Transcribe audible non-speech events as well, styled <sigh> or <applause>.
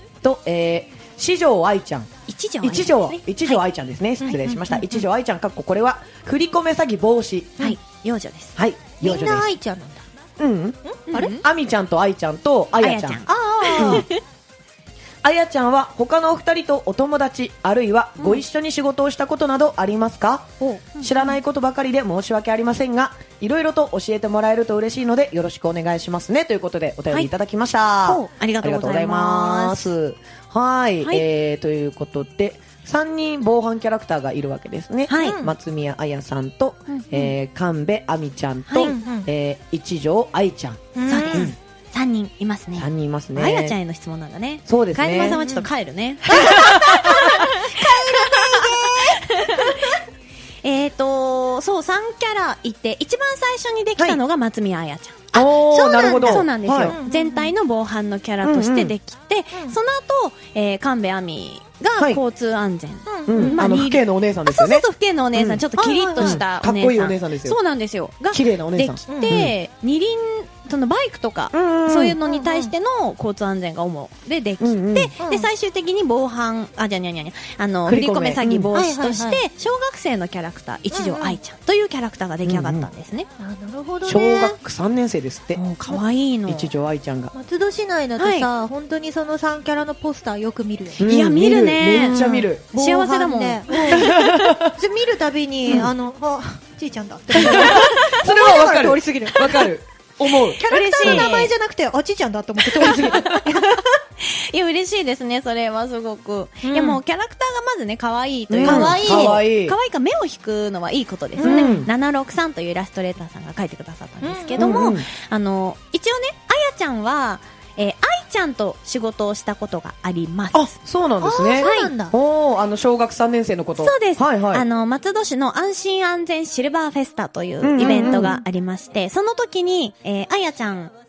う。と、えー、四条愛ちゃん一条一条ですね一条はい愛ちゃんですね、失礼しました、一条愛ちゃんかっここれは振り込め詐欺防止はい。幼女です。はいみ幼女んですな愛ちゃんなんだ。うんあれあみちゃんとあいちゃんとあやちゃあやちゃんんああやちゃんは他のお二人とお友達あるいはご一緒に仕事をしたことなどありますか、知らないことばかりで申し訳ありませんがいろいろと教えてもらえると嬉しいのでよろしくお願いしますねということでお便りいただきました、ほうありがとうございますありがとうございますはい、はいえー、ということで3人防犯キャラクターがいるわけですね、はい松宮彩さんと、えー神戸亜美ちゃんと、はいえー一条愛ちゃんあ。そうでんす。三人いますね3。人いますねあやちゃんへの質問なんだね。そうですねカエルマさんはちょっと帰るね。 <laughs> 帰るねえっと、そう、3キャラいて、一番最初にできたのが松宮彩ちゃん。おーそうななるほんど。そうなんですよ、はい全体の防犯のキャラとしてできて、うんうんその後、えー、神戸亜美はがい交通安全、う。うんん、まああの、リール父兄のお姉さんあですそうよね。そうそう父兄のお姉さん、うんちょっとキリッとしたお姉さん、うんかっこいいお姉さんですよそうなんですよが綺麗なお姉でさん。きて、二輪そのバイクとか、そういうのに対しての交通安全が主でできて、うんうんでうん最終的に防犯あじゃにゃにゃにゃあの振り振込り込めめ詐欺防止とうんしはいはて小学生のキャラクター一条愛ちゃんというキャラクターが出来上がったんですね、あ、なるほど小ね。学3年生ですって。もう可愛いの一条愛ちゃんが。松戸市内だとさ、本当にその3キャラのポスターよく見るよね。うんいや見るねめっちゃ見る。幸せだもん防犯で。 <laughs> うん見るたびに、あの、あ、ちいちゃんだって。それはわか通るり。過ぎる。わかる。思う。キャラクターの名前じゃなくて、あ、ちいちゃんだと思って通り過ぎる。いや、嬉しいですね、それはすごく。うんいや、もうキャラクターがまずね、可愛いというかわいいかわいい可。愛いか目を引くのはいいことですね。うん763というイラストレーターさんが書いてくださったんですけども、うんうんあの、一応ね、あやちゃんは、えー、愛ちゃんと仕事をしたことがあります。あ、そうなんですね。あそうなんだはいおーあの、小学3年生のこと。そうです、はいはい。あの、松戸市の安心安全シルバーフェスタといんうんうんうイベントがありまして、その時に、えーあやちゃん